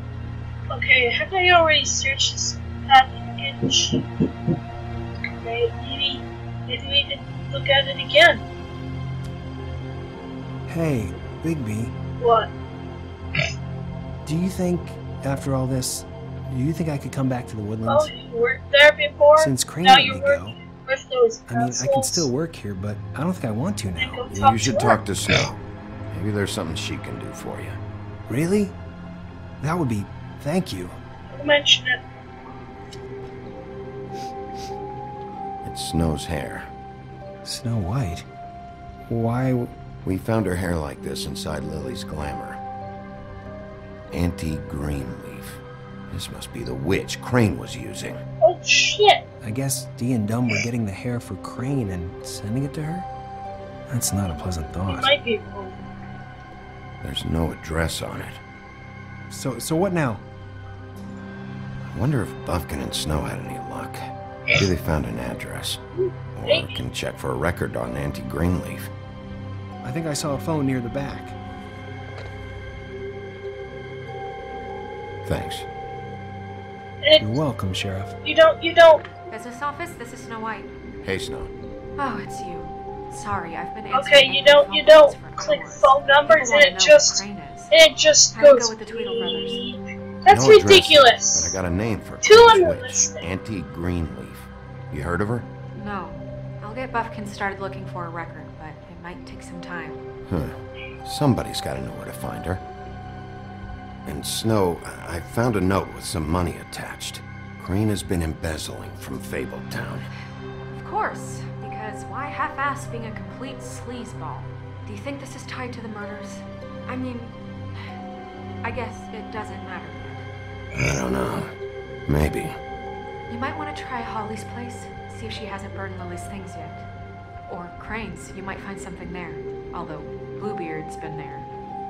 Okay, have I already searched this package? Okay, maybe, maybe we can look at it again. Hey, Bigby, What? do you think, after all this, do you think I could come back to the woodlands? Oh, woodlands? you worked there before? Since Crane now let you're me working with those I mean, I can still work here, but I don't think I want to now. Go You should to her. talk to Snow. Maybe there's something she can do for you. Really? That would be. Thank you. Don't mention it. It's Snow's hair. Snow White? Why? W- We found her hair like this inside Lily's glamour. Auntie Greenleaf. This must be the witch Crane was using. Oh shit! I guess Dee and Dum were getting the hair for Crane and sending it to her? That's not a pleasant You thought. might be. There's no address on it. So, so what now? I wonder if Buffkin and Snow had any luck. Maybe they found an address. Or can check for a record on Auntie Greenleaf. I think I saw a phone near the back. Thanks. It, You're welcome, Sheriff. you don't, you don't. Business office, this is Snow White. Hey, Snow. Oh, it's you. Sorry, I've been answering Okay, you don't, you don't click hours. phone numbers and it just, who Crane is. and it just How'd goes. go with the Tweedle brothers? beep, That's No address, ridiculous. But I got a name for Too Crane's witch, unrealistic. Auntie Greenleaf. You heard of her? No. I'll get Buffkin started looking for a record, but it might take some time. Huh. Somebody's got to know where to find her. And Snow, I found a note with some money attached. Crane has been embezzling from Fabletown. Of course, because why half-ass being a complete sleazeball? Do you think this is tied to the murders? I mean, I guess it doesn't matter. I don't know. Maybe. You might want to try Holly's place, see if she hasn't burned Lily's things yet. Or Crane's, you might find something there. Although Bluebeard's been there.